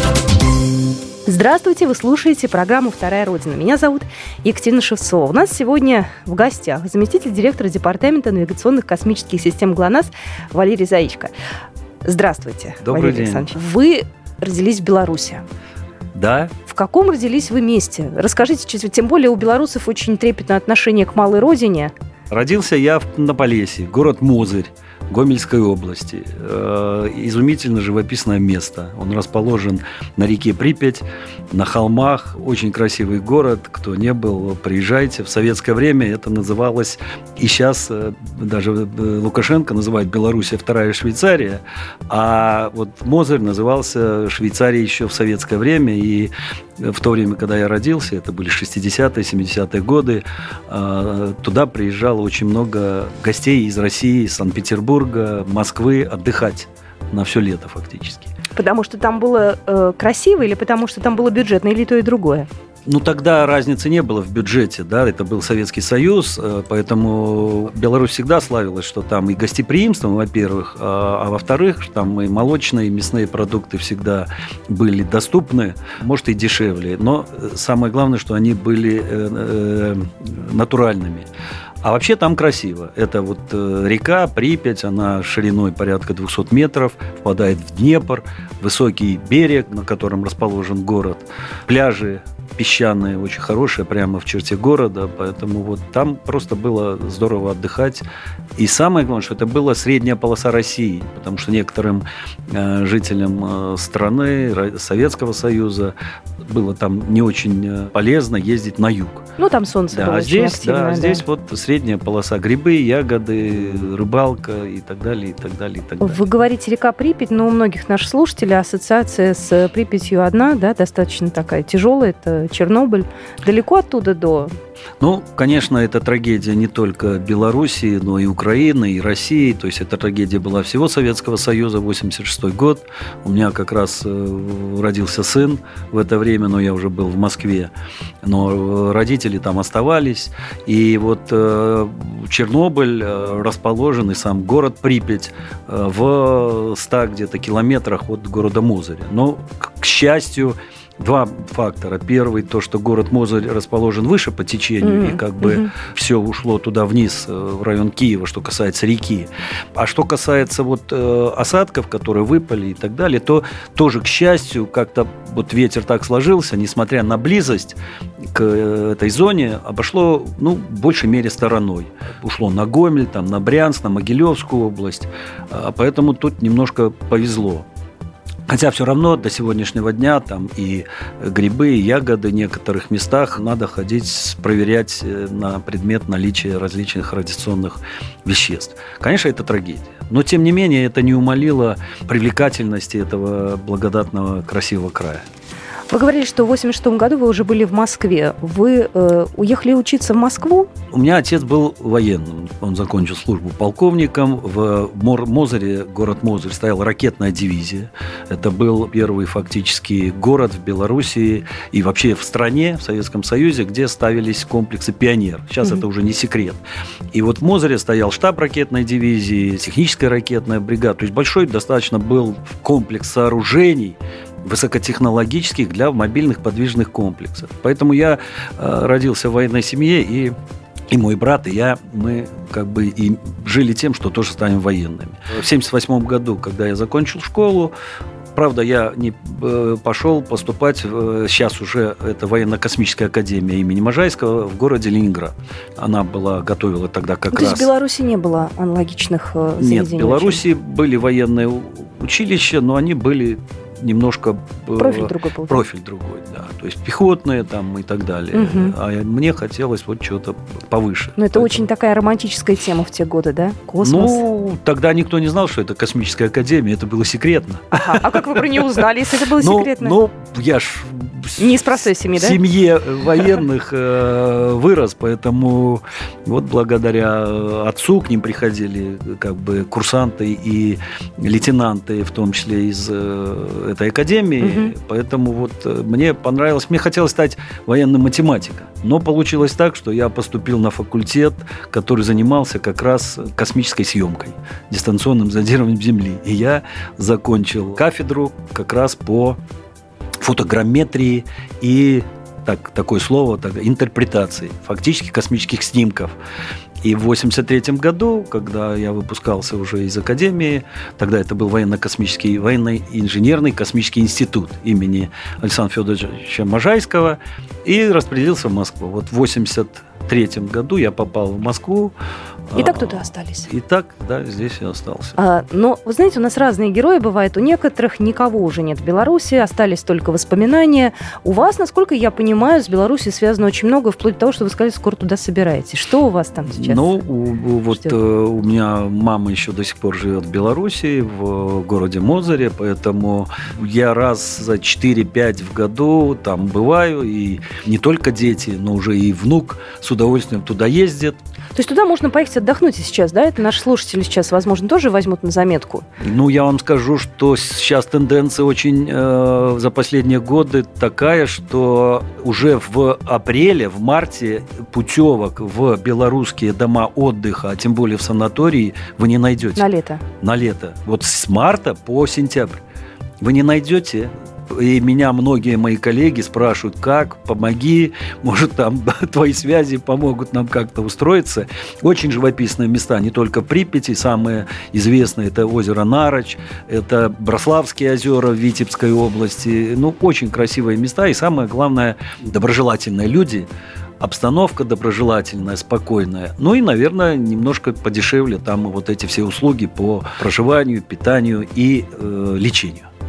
Здравствуйте, вы слушаете программу «Вторая Родина». Меня зовут Екатерина Шевцова. У нас сегодня в гостях заместитель директора Департамента навигационных космических систем ГЛОНАСС Валерий Заичко. Здравствуйте, Добрый Валерий день. Александрович. Вы родились в Беларуси. Да, В каком родились вы месте? Расскажите, чуть- тем более у белорусов очень трепетное отношение к малой родине. родился я в- на Полесье, город Мозырь, Гомельской области. Э, Изумительно живописное место. Он расположен на реке Припять, на холмах. Очень красивый город. Кто не был, приезжайте. В советское время это называлось, и сейчас э, даже э, Лукашенко называет Белоруссия вторая Швейцария, а вот Мозырь назывался Швейцарией еще в советское время. И в то время, когда я родился, это были 60-е, 70-е годы, э, туда приезжало очень много гостей из России, из Санкт-Петербурга, Москвы отдыхать на все лето фактически. Потому что там было э, красиво или потому что там было бюджетно, или то и другое? Ну, тогда разницы не было в бюджете, да, это был Советский Союз, э, поэтому Беларусь всегда славилась, что там и гостеприимством, во-первых, а, а во-вторых, там и молочные, и мясные продукты всегда были доступны, может, и дешевле, но э, самое главное, что они были э, натуральными. А вообще там красиво. Это вот река Припять, она шириной порядка 200 метров, впадает в Днепр, высокий берег, на котором расположен город, пляжи песчаные, очень хорошие, прямо в черте города, поэтому вот там просто было здорово отдыхать. И самое главное, что это была средняя полоса России, потому что некоторым э, жителям э, страны, Советского Союза было там не очень э, полезно ездить на юг. Ну, там солнце Да, было а очень здесь, активное, да, да. здесь вот средняя полоса грибы, ягоды, рыбалка и так далее, и так далее, и так далее. Вы говорите река Припять, но у многих наших слушателей ассоциация с Припятью одна, да, достаточно такая тяжелая, это Чернобыль. Далеко оттуда до... Ну, конечно, это трагедия не только Белоруссии, но и Украины, и России. То есть эта трагедия была всего Советского Союза, 86 год. У меня как раз э, родился сын в это время, но я уже был в Москве. Но э, родители там оставались. И вот э, Чернобыль расположен, и сам город Припять в 100 где-то километрах от города Мозыря. Но, к счастью, Два фактора. Первый, то, что город Мозырь расположен выше по течению, Мгм, и как бы мгм. все ушло туда вниз, э, в район Киева, что касается реки. А что касается вот э, осадков, которые выпали и так далее, то тоже, к счастью, как-то вот ветер так сложился, несмотря на близость к э, этой зоне, обошло, ну, в большей мере стороной. Ушло на Гомель, там, на Брянск, на Могилевскую область. А Поэтому тут немножко повезло. Хотя все равно до сегодняшнего дня там и грибы, и ягоды в некоторых местах надо ходить проверять э, на предмет наличия различных радиационных веществ. Конечно, это трагедия. Но, тем не менее, это не умолило привлекательности этого благодатного, красивого края. Вы говорили, что в 86 году вы уже были в Москве. Вы э, уехали учиться в Москву? У меня отец был военным. Он закончил службу полковником. В Мор- Мозыре, город Мозырь, стояла ракетная дивизия. Это был первый фактически город в Белоруссии и вообще в стране, в Советском Союзе, где ставились комплексы «Пионер». Сейчас Мгм. это уже не секрет. И вот в Мозыре стоял штаб ракетной дивизии, техническая ракетная бригада. То есть большой достаточно был комплекс сооружений, высокотехнологических для мобильных подвижных комплексов. Поэтому я э, родился в военной семье, и, и мой брат, и я, мы как бы и жили тем, что тоже станем военными. В 1978 году, когда я закончил школу, Правда, я не э, пошел поступать, в- сейчас уже это военно-космическая академия имени Можайского в городе Ленинград. Она была, готовила тогда как Ну, То раз... есть в Беларуси не было аналогичных э, заведений? Нет, в Беларуси были военные училища, но они были немножко... э, Профиль другой был. Профиль другой, да. То есть пехотные там и так далее. Мгм. А мне хотелось вот что-то повыше. Но это Поэтому- очень такая романтическая тема в те годы, да? Космос. Ну, тогда никто не знал, что это космическая академия, это было секретно. Ага, А как вы про нее узнали, если это было Ну, секретно? Ну, я ж Не из простой семьи, в да? семье военных э, вырос, поэтому вот благодаря э, отцу к ним приходили э, как бы курсанты и лейтенанты, в том числе из э, этой академии, угу. поэтому вот э, мне понравилось, мне хотелось стать военным математиком, но получилось так, что я поступил на факультет, который занимался как раз космической съемкой, дистанционным зондированием Земли, и я закончил кафедру как раз по фотограмметрии и так, такое слово, так, интерпретации фактически космических снимков. И в 1983 году, когда я выпускался уже из академии, тогда это был военно-космический, военно-инженерный космический институт имени Александра Федоровича Можайского, и распределился в Москву. Вот в 1983 году я попал в Москву, и так туда остались. И так, да, здесь и остался. А, но, вы знаете, у нас разные герои бывают. У некоторых никого уже нет в Беларуси, остались только воспоминания. У вас, насколько я понимаю, с Беларусью связано очень много, вплоть до того, что вы сказали, скоро туда собираетесь. Что у вас там сейчас? Ну, у, вот э, у меня мама еще до сих пор живет в Беларуси, в городе Мозыре, поэтому я раз за 4-5 в году там бываю, и не только дети, но уже и внук с удовольствием туда ездит. То есть туда можно поехать отдохнуть сейчас, да? Это наши слушатели сейчас, возможно, тоже возьмут на заметку. Ну, я вам скажу, что сейчас тенденция очень э, за последние годы такая, что уже в апреле, в марте путевок в белорусские дома отдыха, а тем более в санатории, вы не найдете. На лето. На лето. Вот с марта по сентябрь. Вы не найдете и меня многие мои коллеги спрашивают, как, помоги, может, там твои связи помогут нам как-то устроиться. Очень живописные места, не только Припяти, самые известные – это озеро Нароч, это Брославские озера в Витебской области. Ну, очень красивые места, и самое главное – доброжелательные люди, обстановка доброжелательная, спокойная. Ну и, наверное, немножко подешевле там вот эти все услуги по проживанию, питанию и э, лечению.